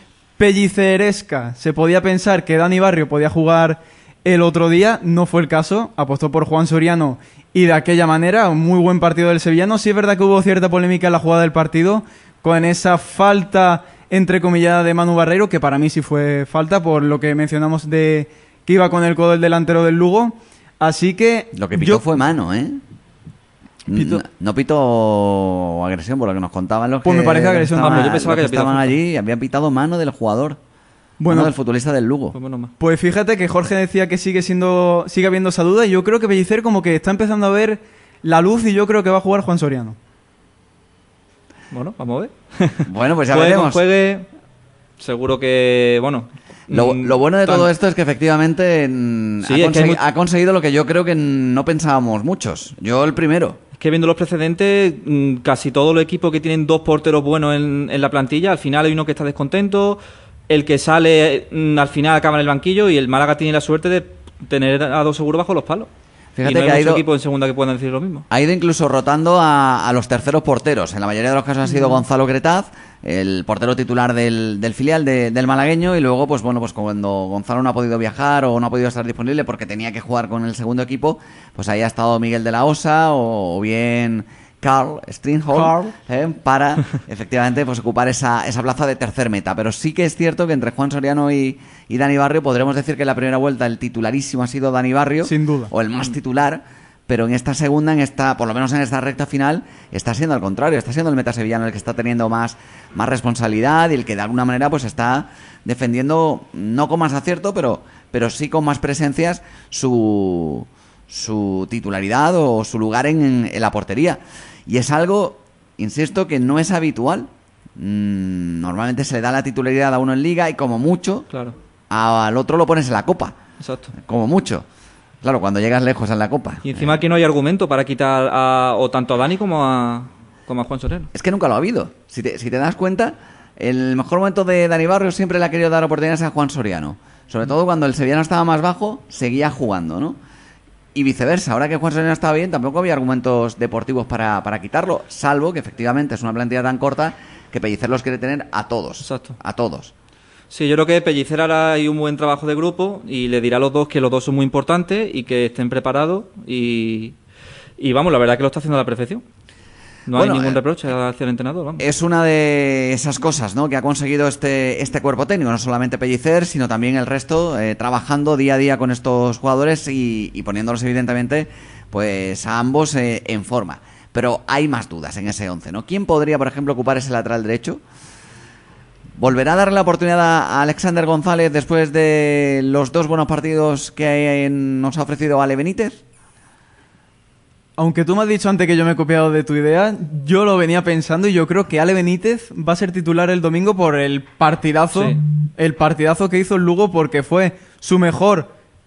pellicerescas, se podía pensar que Dani Barrio podía jugar el otro día, no fue el caso, apostó por Juan Soriano y de aquella manera, un muy buen partido del sevillano. Sí es verdad que hubo cierta polémica en la jugada del partido, con esa falta entrecomillada de Manu Barreiro, que para mí sí fue falta, por lo que mencionamos de que iba con el codo el delantero del Lugo. Así que Lo que pitó yo- fue mano, ¿eh? Pito- No, no pitó agresión, por lo que nos contaban los Pues que me parece agresión. estaban, Ah, yo pensaba que había estaban pitado allí, habían pitado mano del jugador. Bueno. Mano del futbolista del Lugo. Pues. Pues fíjate que Jorge decía que sigue siendo sigue habiendo esa duda y yo creo que Pellicer como que está empezando a ver la luz y yo creo que va a jugar Juan Soriano. Bueno, vamos a ver. Bueno, pues ya Juegue veremos. juegue, seguro que, bueno... Lo, mm, lo bueno de tan- todo esto es que efectivamente mm, Sí, ha, es que hay consegui- mu- ha conseguido lo que yo creo que no pensábamos muchos. Yo el primero. Que viendo los precedentes, mm, casi todos los equipos que tienen dos porteros buenos en, en la plantilla, al final hay uno que está descontento, el que sale mm, al final acaba en el banquillo y el Málaga tiene la suerte de tener a dos seguros bajo los palos. Fíjate y no hay que ha ido- equipos en segunda que puedan decir lo mismo. Ha ido incluso rotando a, a los terceros porteros. En la mayoría de los casos ha sido Gonzalo Gretaz, el portero titular del, del filial de- del malagueño. Y luego, pues bueno, pues cuando Gonzalo no ha podido viajar o no ha podido estar disponible porque tenía que jugar con el segundo equipo, pues ahí ha estado Miguel de la Osa o, o bien Carl Stringholm Carl. ¿eh? para efectivamente pues ocupar esa, esa plaza de tercer meta. Pero sí que es cierto que entre Juan Soriano y, y Dani Barrio podremos decir que en la primera vuelta el titularísimo ha sido Dani Barrio. Sin duda. O el más titular. Pero en esta segunda, en esta, por lo menos en esta recta final, está siendo al contrario, está siendo el meta sevillano el que está teniendo más, más responsabilidad y el que de alguna manera pues está defendiendo, no con más acierto, pero, pero sí con más presencias su, su titularidad o su lugar en, en la portería. Y es algo, insisto, que no es habitual. Mm, normalmente se le da la titularidad a uno en liga y como mucho, Claro, al otro lo pones en la copa. exacto. Como mucho. Claro, cuando llegas lejos en la copa. Y encima aquí no hay argumento para quitar a, o tanto a Dani como a, como a Juan Soriano. Es que nunca lo ha habido. Si te, si te das cuenta, el mejor momento de Dani Barrio siempre le ha querido dar oportunidades a Juan Soriano. Sobre todo cuando el sevillano estaba más bajo, seguía jugando, ¿no? Y viceversa, ahora que Juan Soriano estaba bien, tampoco había argumentos deportivos para, para quitarlo, salvo que efectivamente es una plantilla tan corta que Pellicer los quiere tener a todos. Exacto. A todos. Sí, yo creo que Pellicer hará ahí un buen trabajo de grupo y le dirá a los dos que los dos son muy importantes y que estén preparados y, y vamos, la verdad que lo está haciendo a la perfección. No Bueno, hay ningún eh, reproche hacia el entrenador, vamos. Es una de esas cosas ¿no? que ha conseguido este, este cuerpo técnico, no solamente Pellicer, sino también el resto, eh, trabajando día a día con estos jugadores y, y poniéndolos evidentemente pues a ambos eh, en forma. Pero hay más dudas en ese 11, ¿no? ¿Quién podría, por ejemplo, ocupar ese lateral derecho? ¿Volverá a darle la oportunidad a Alexander González después de los dos buenos partidos que eh, nos ha ofrecido Ale Benítez? Aunque tú me has dicho antes que yo me he copiado de tu idea, yo lo venía pensando y yo creo que Ale Benítez va a ser titular el domingo por el partidazo, Sí. el partidazo que hizo el Lugo porque fue su mejor